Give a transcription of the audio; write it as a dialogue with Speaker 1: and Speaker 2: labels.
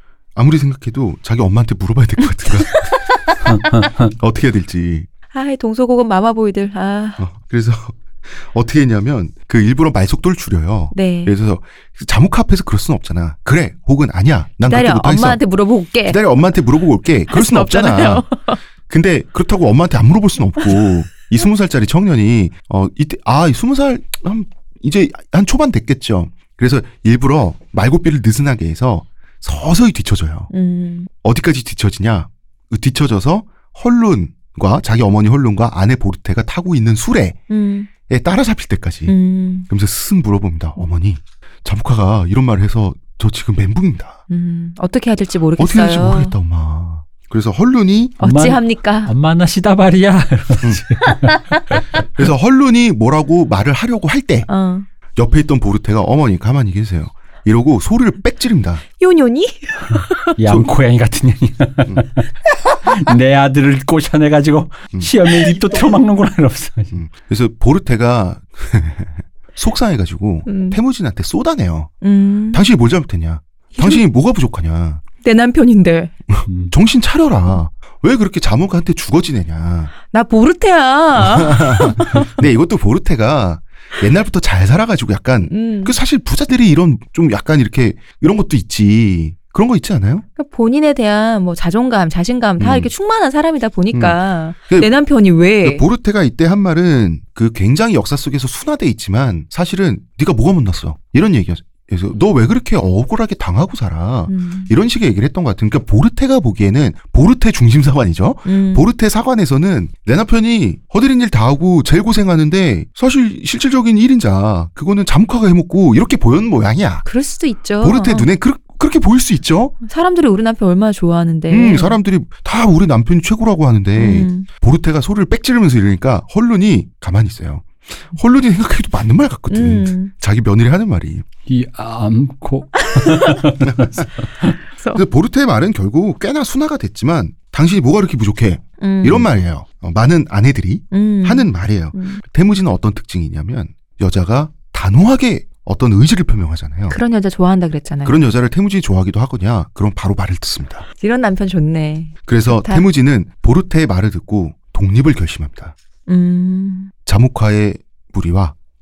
Speaker 1: 아무리 생각해도 자기 엄마한테 물어봐야 될 것 같은가? 어떻게 해야 될지.
Speaker 2: 아이 동서고금 마마보이들. 아.
Speaker 1: 어, 그래서, 어떻게 했냐면, 그 일부러 말 속도를 줄여요.
Speaker 2: 네.
Speaker 1: 그래서, 자모카 앞에서 그럴 순 없잖아. 그래, 혹은 아니야. 난 그렇게
Speaker 2: 기다려
Speaker 1: 못하겠어.
Speaker 2: 엄마한테 물어보고 올게.
Speaker 1: 기다려, 엄마한테 물어보고 올게. 그럴 순
Speaker 2: 예. 순
Speaker 1: 없잖아.
Speaker 2: 없잖아요.
Speaker 1: 근데 그렇다고 엄마한테 안 물어볼 순 없고 이 스무 살짜리 청년이 어 이때 아이 스무 살한 이제 한 초반 됐겠죠. 그래서 일부러 말고삐를 느슨하게 해서 서서히 뒤쳐져요.
Speaker 2: 음.
Speaker 1: 어디까지 뒤쳐지냐? 그 뒤쳐져서 헐룬과 자기 어머니 헐룬과 아내 보르테가 타고 있는 수레에
Speaker 2: 음.
Speaker 1: 따라잡힐 때까지.
Speaker 2: 음.
Speaker 1: 그러면서 스승 물어봅니다. 어머니, 자부카가 이런 말을 해서 저 지금 멘붕입니다.
Speaker 2: 음. 어떻게 해야 될지
Speaker 1: 어떻게
Speaker 2: 모르겠어요.
Speaker 1: 해야 될지 모르겠다, 엄마. 그래서 헐룬이
Speaker 2: 어찌합니까?
Speaker 3: 엄마나 시다발이야.
Speaker 1: 그래서 헐룬이 뭐라고 말을 하려고 할 때
Speaker 2: 어.
Speaker 1: 옆에 있던 보르테가 어머니 가만히 계세요. 이러고 소리를 빽 지릅니다.
Speaker 2: 요년이?
Speaker 3: 양고양이 같은 년이. 내 아들을 꼬셔내가지고
Speaker 1: 음.
Speaker 3: 시험에 입도 틀어막는구나 이러면서.
Speaker 1: 음. 그래서 보르테가 속상해가지고
Speaker 2: 음.
Speaker 1: 태무진한테 쏟아내요.
Speaker 2: 음.
Speaker 1: 당신이 뭘 잘못했냐? 당신이 뭐가 부족하냐?
Speaker 2: 내 남편인데
Speaker 3: 음.
Speaker 1: 정신 차려라. 왜 그렇게 자몽한테 죽어지느냐?
Speaker 2: 나 보르테야.
Speaker 1: 근데 이것도 보르테가 옛날부터 잘 살아가지고 약간
Speaker 2: 음.
Speaker 1: 그 사실 부자들이 이런 좀 약간 이렇게 이런 것도 있지 그런 거 있지 않아요?
Speaker 2: 그러니까 본인에 대한 뭐 자존감, 자신감 다
Speaker 1: 음.
Speaker 2: 이렇게 충만한 사람이다 보니까
Speaker 1: 그-
Speaker 2: 내 남편이 왜?
Speaker 1: 근데 보르테가 이때 한 말은 그 굉장히 역사 속에서 순화돼 있지만 사실은 네가 뭐가 못났어 이런 얘기였어. 그래서 너 왜 그렇게 억울하게 당하고 살아?
Speaker 2: 음.
Speaker 1: 이런 식의 얘기를 했던 것 같아요. 그러니까 보르테가 보기에는 보르테 중심 사관이죠.
Speaker 2: 음.
Speaker 1: 보르테 사관에서는 내 남편이 허드린 일 다 하고 제일 고생하는데 사실 실질적인 일인자 그거는 자무카가 해먹고 이렇게 보였는 모양이야.
Speaker 2: 그럴 수도 있죠. 어.
Speaker 1: 보르테 눈에 그, 그렇게 보일 수 있죠.
Speaker 2: 사람들이 우리 남편 얼마나 좋아하는데.
Speaker 1: 음, 사람들이 네, 다 우리 남편이 최고라고 하는데
Speaker 2: 네. 음.
Speaker 1: 보르테가 소리를 빽 지르면서 이러니까 헐룬이 가만히 있어요. 헐룬이 생각해도 맞는 말 같거든.
Speaker 2: 음.
Speaker 1: 자기 며느리 하는 말이.
Speaker 3: 이 암코.
Speaker 1: 근데 보르테의 말은 결국 꽤나 순화가 됐지만 당신이 뭐가 그렇게 부족해?
Speaker 2: 음.
Speaker 1: 이런 말이에요. 어, 많은 아내들이
Speaker 2: 음.
Speaker 1: 하는 말이에요.
Speaker 2: 음.
Speaker 1: 태무지는 어떤 특징이냐면 여자가 단호하게 어떤 의지를 표명하잖아요.
Speaker 2: 그런 여자 좋아한다 그랬잖아요.
Speaker 1: 그런 여자를 태무진이 좋아하기도 하거냐? 그럼 바로 말을 듣습니다.
Speaker 2: 이런 남편 좋네.
Speaker 1: 그래서
Speaker 2: 좋다.
Speaker 1: 태무진은 보르테의 말을 듣고 독립을 결심합니다.
Speaker 2: 음.
Speaker 1: 자무카의 무리와